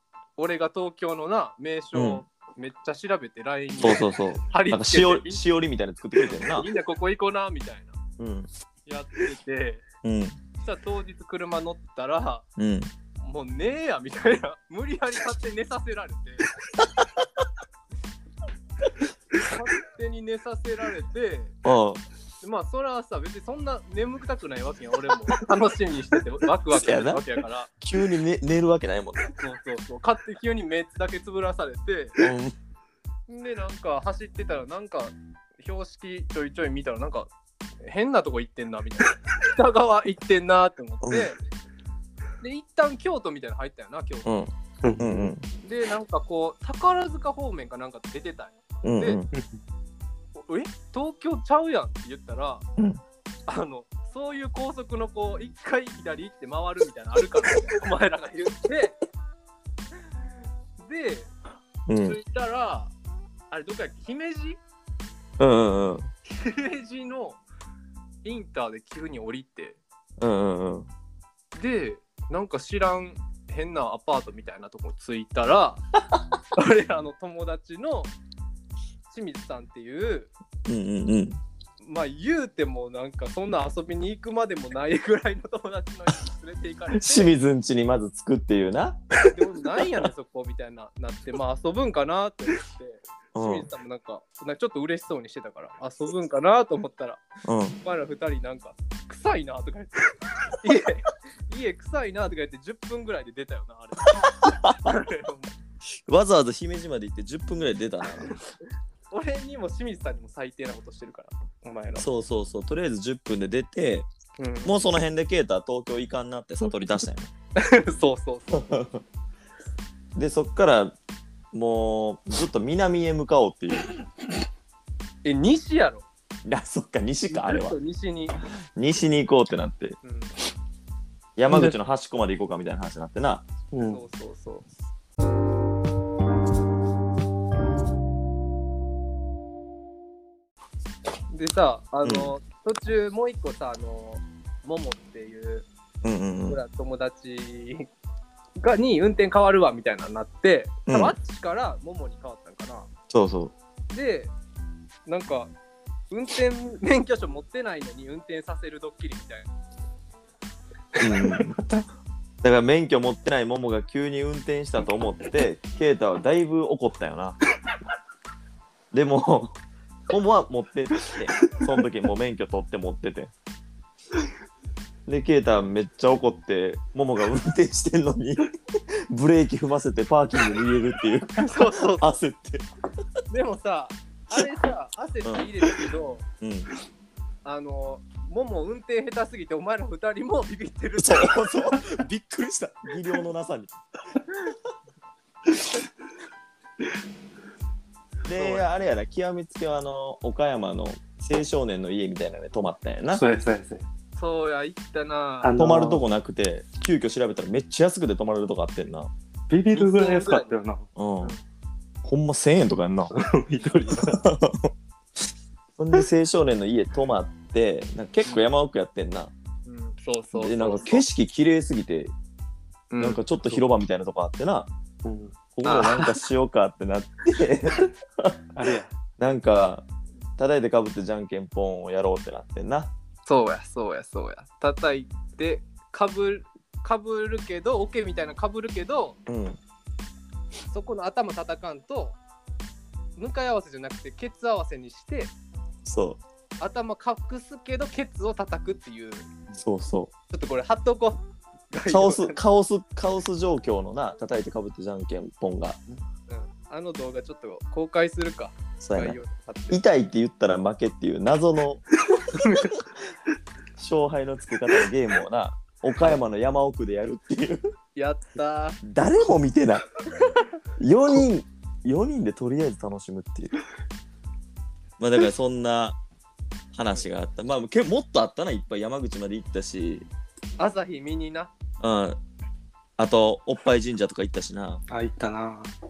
俺が東京のな名所めっちゃ調べて LINE にそうそうそう貼りなんか付しおけてしおりみたいなの作ってくれてんなみ。んなここ行こうなみたいなうん。やっててうん。そしたら当日車乗ったらうん。もうねえやみたいな 無理やり勝手に寝させられて勝手に寝させられてああ。でまあそらさ別にそんな眠くたくないわけやん俺も楽しみにしててワクワクしてるわけやから急に、ね、寝るわけないもんね。そうそうそう勝手に急に目だけつぶらされてうん。でなんか走ってたらなんか標識ちょいちょい見たらなんか変なとこ行ってんなみたいな 北側行ってんなって思って、で一旦京都みたいなの入ったよな京都うん。ううん。う。ん。でなんかこう宝塚方面かなんか出てたんようん。でおえ東京ちゃうやんって言ったら、うんあのそういう高速のこう一回左行って回るみたいなのあるからお前らが言ってでうん。うん。着いたら、あれどこやっけ姫路 うん。うん。姫路のインターで急に降りてうん。うん。でなんか知らん変なアパートみたいなとこ着いた ら俺らの友達の清水さんっていううん。うん。まあ言うてもなんかそんな遊びに行くまでもないぐらいの友達の家に連れて行 かれて清水んちにまず着くっていうな。でもなんやねんそこみたいななってまあ遊ぶんかなと思ってうん。う清水さんもなんかなんかちょっと嬉しそうにしてたから遊ぶんかなと思ったらん。お前ら二人なんか臭いなとか言って家家臭いなとか言って10分ぐらいで出たよなあれあれほんまわざわざ姫路まで行って10分ぐらい出たな。俺にも清水さんにも最低なことしてるからお前らそうそうそう。とりあえず10分で出て、うん、もうその辺でケイタは東京行かんなって悟り出したんや そうそうそうな。で、そっから、もうずっと南へ向かおうっていう。え西やろあ、そっか、西か、あれはずっ。と西に、西に行こうってなって。うん、山口の端っこまで行こうかみたいな話になってな。うそん。うそうそうでさあの、途中もう一個さあのももっていううんうん僕ら友達がに運転変わるわみたいなのになって、うん多分あっちからももに変わったんかなそうそう。でなんか運転免許証持ってないのに運転させるドッキリみたいなだから免許持ってないモモが急に運転したと思って、ケイタはだいぶ怒ったよな。でも、モモは持ってって、その時もう免許取って持ってて。で、ケイタはめっちゃ怒って、モモが運転してんのに、ブレーキ踏ませてパーキングに入れるっていう、そうそう焦って。でもさあれさ焦っていいですけど、うん。あのもも運転下手すぎてお前ら二人もビビってるってそうそう。びっくりした。技量のなさに。そう で、あれやな、極めつけはあの、岡山の青少年の家みたいなので泊まったんやな。泊そうやそうやそうや。そうや言ったなあのまるとこなくて、急遽調べたらめっちゃ安くて泊まれるとこあってんな。うん。ビビるぐらい安かったよな。ほんま1000円とかやんな。一人で。ほんで、青少年の家泊まって、なんか結構山奥やってんな。うんそうそうそうでなんか景色綺麗すぎて、うんなんかちょっと広場みたいなとこあってなうん、ここもなんかしようかってなってあれや。 なんか叩いてかぶってじゃんけんぽんをやろうってなってんなそうやそうやそうや叩いてかぶるかぶるけどオケみたいなかぶるけどうんそこの頭叩かんと向かい合わせじゃなくてケツ合わせにしてそ頭隠すけどケツを叩くっていうちうそうそょっとこれ貼っとこううカオスカオスカオス状況のな叩いてかぶってじゃんけんぽんがうんあの動画ちょっと公開するかそうやな概要に貼って痛いって言ったら負けっていう謎 の勝敗のつけ方のゲームをな岡山の山奥でやるっていうやったー誰も見てない4人4人でとりあえず楽しむっていうまあだからそんな話があったまあけもっとあったないっぱい山口まで行ったし、朝日見になうん、あとおっぱい神社とか行ったしな、あ、行ったな。